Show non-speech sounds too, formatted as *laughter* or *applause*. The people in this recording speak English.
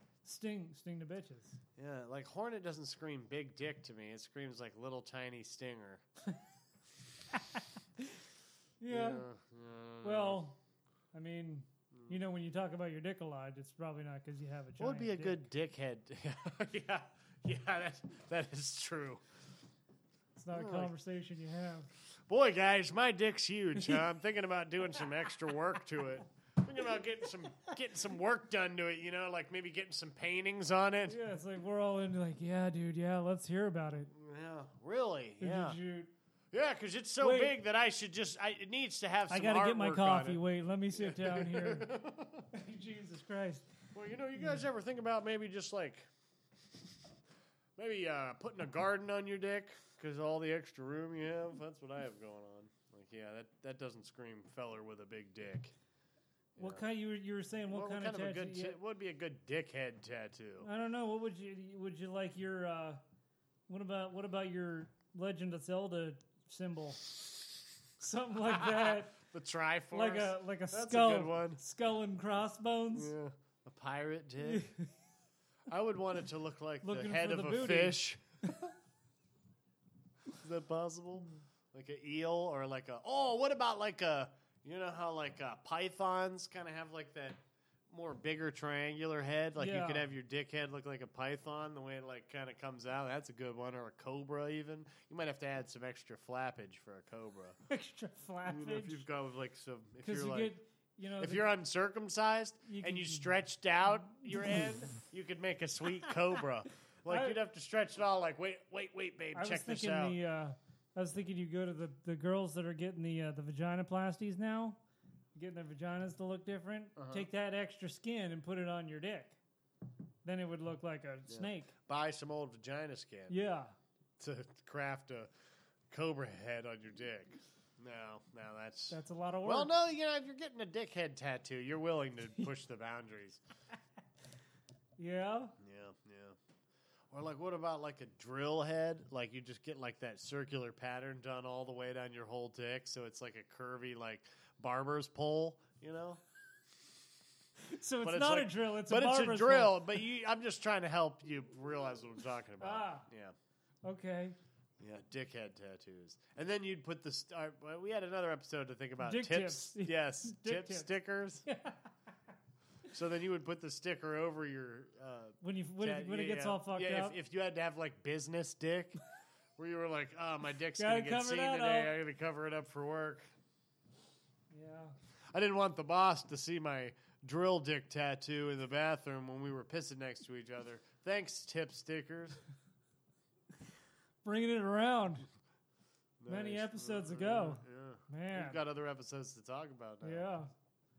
Sting, sting the bitches. Yeah, like hornet doesn't scream big dick to me. It screams like little tiny stinger. Yeah. yeah. Well, Mm. I mean, you know, when you talk about your dick a lot, it's probably not because you have a. Giant What would be a dick. good dickhead? *laughs* yeah, yeah, that, that is true. It's not a Like- conversation *laughs* you have. Boy, guys, my dick's huge. *laughs* Huh? I'm thinking about doing some extra work to it. Thinking about getting some getting some work done to it. You know, like maybe getting some paintings on it. Yeah, it's like we're all into like, yeah, dude, yeah, let's hear about it. Yeah, really. Did Yeah, you- yeah, because it's so Wait. big that I should just. I, it needs to have. Some I gotta get my artwork on coffee. it. Wait, let me *laughs* sit down here. *laughs* Jesus Christ. Well, you know, you guys ever think about maybe just like maybe uh, putting a garden on your dick because all the extra room you have? That's what I have going on. Like, yeah, that, that doesn't scream feller with a big dick. What Yeah. kind you were, you were saying? What, What kind, of, a tattoo? good yeah. ta- would be a good dickhead tattoo? I don't know. What would you would you like your? uh What about what about your Legend of Zelda symbol, *laughs* something like *laughs* that, The Triforce. like a like a That's a skull, good one. skull and crossbones. yeah, a pirate did. I would want it to look like Looking the for head the of a booty. *laughs* fish. Is that possible? Like an eel or like a oh, what about like a you know how like uh, pythons kind of have like that more bigger triangular head, like you could Yeah. have your dick head look like a python the way it like kind of comes out. That's a good one, or a cobra even. You might have to add some extra flappage for a cobra. *laughs* extra You know, if flappage you've got with like some, if because you're you like get you know if the- you're uncircumcised You and can- you stretched out *laughs* your end, you could make a sweet cobra. Like I- you'd have to stretch it all. Like wait, wait, wait, babe, I was check this thinking out. the uh, I was thinking you go to the, the girls that are getting the uh, the vaginoplasties now, getting their vaginas to look different. Uh-huh. Take that extra skin and put it on your dick. Then it would look like a snake. Buy some old vagina skin Yeah. to craft a cobra head on your dick. No, no, that's That's a lot of work. well, no. You know, if you're getting a dickhead tattoo, you're willing *laughs* to push the boundaries. Yeah. Yeah, yeah. Or like, what about like a drill head? Like you just get like that circular pattern done all the way down your whole dick, so it's like a curvy like barber's pole, you know? So it's it's not like- a drill. It's but a it's a barber's drill. But you, I'm just trying to help you realize what I'm talking about. Ah. Yeah. one. Okay. *laughs* Yeah, dickhead tattoos, and then you'd put the. St- uh, well, we had another episode to think about Dick tips. tips. *laughs* Yes, Dick tip tips. stickers. so then you would put the sticker over your uh, When you when, Yeah, it, when it yeah, gets yeah. all fucked yeah, up. If, if you had to have like business *laughs* dick, where you were like, "Oh, my dick's Gotta gonna get cover seen that today. up." I gotta cover it up for work." yeah. I didn't want the boss to see my drill dick tattoo in the bathroom when we were pissing next to each other. Thanks, tip stickers. Bringing it around, Nice. Many episodes Yeah, ago. yeah. man. We've got other episodes to talk about now. yeah.